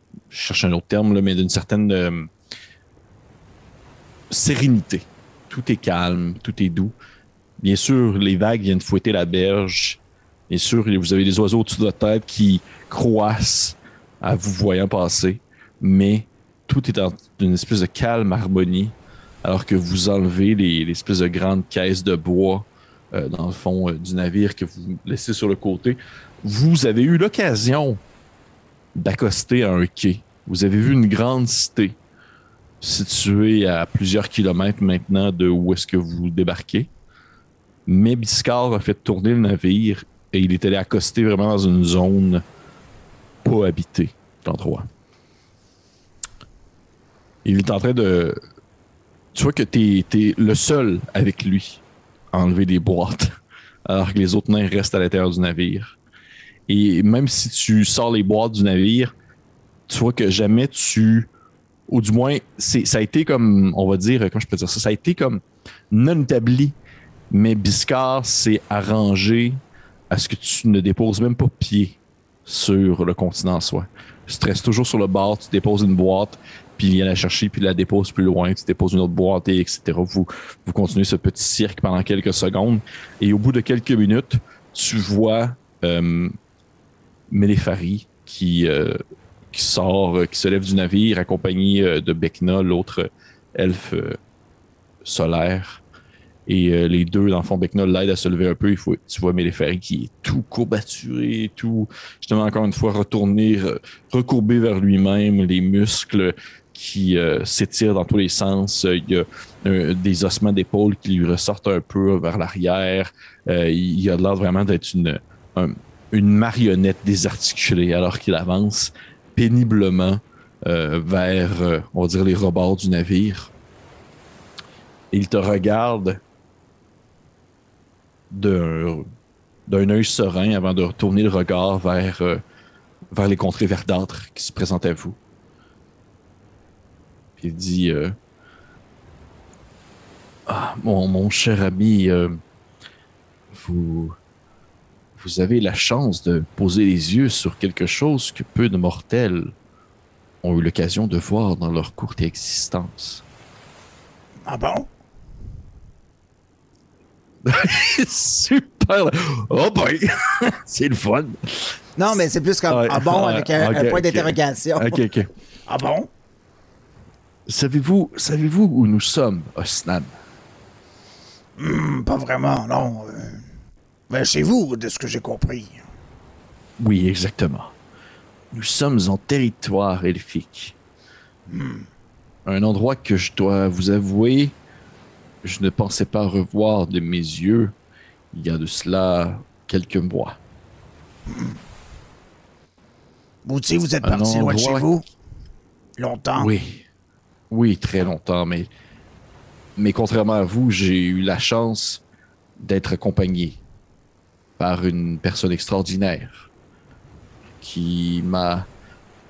je cherche un autre terme mais d'une certaine euh, sérénité. Tout est calme, tout est doux. Bien sûr, les vagues viennent fouetter la berge. Bien sûr, vous avez des oiseaux au-dessus de votre tête qui croissent à vous voyant passer, mais tout est dans une espèce de calme harmonie, alors que vous enlevez les, les espèces de grandes caisses de bois euh, dans le fond euh, du navire que vous laissez sur le côté. Vous avez eu l'occasion d'accoster à un quai. Vous avez vu une grande cité située à plusieurs kilomètres maintenant de où est-ce que vous débarquez. Mais Biscar a fait tourner le navire et il est allé accoster vraiment dans une zone pas habitée d'endroit. Il est en train de. Tu vois que t'es es le seul avec lui à enlever des boîtes, alors que les autres nains restent à l'intérieur du navire. Et même si tu sors les boîtes du navire, tu vois que jamais tu. Ou du moins, ça a été comme, on va dire, comment je peux dire ça, ça a été comme non établi, mais Biscar s'est arrangé à ce que tu ne déposes même pas pied sur le continent en soi. Tu te restes toujours sur le bord, tu déposes une boîte, puis il vient la chercher, puis la dépose plus loin, tu déposes une autre boîte, et etc. Vous, vous continuez ce petit cirque pendant quelques secondes, et au bout de quelques minutes, tu vois euh, Mélépharie qui, euh, qui sort, euh, qui se lève du navire, accompagné euh, de Bekna, l'autre elfe solaire. Et les deux, dans le fond, Bekna l'aide à se lever un peu. Tu vois Mélépharie qui est tout courbaturé, tout, justement, encore une fois, retourné, re- recourbé vers lui-même, les muscles qui euh, s'étirent dans tous les sens. Il y a des ossements d'épaule qui lui ressortent un peu vers l'arrière. Il il a l'air vraiment d'être une, un- une marionnette désarticulée alors qu'il avance péniblement euh, vers, euh, on va dire, les rebords du navire. Il te regarde d'un œil serein avant de retourner le regard vers, euh, les contrées verdâtres qui se présentent à vous. Puis il dit Ah, mon, cher ami, vous, vous avez la chance de poser les yeux sur quelque chose que peu de mortels ont eu l'occasion de voir dans leur courte existence. Ah bon? Super! Oh boy! C'est le fun! Non, mais c'est plus comme ah bon avec un, point d'interrogation. Ok, ok. Ah bon? Savez-vous savez-vous où nous sommes, Osnan? Hmm, pas vraiment, non. Ben, chez vous, de ce que j'ai compris. Oui, exactement. Nous sommes en territoire elfique. Un endroit que je dois vous avouer, je ne pensais pas revoir de mes yeux il y a de cela quelques mois. Vous aussi, vous êtes parti loin de chez vous? Longtemps? Oui. Oui, très longtemps, mais. Mais contrairement à vous, j'ai eu la chance d'être accompagné par une personne extraordinaire qui m'a.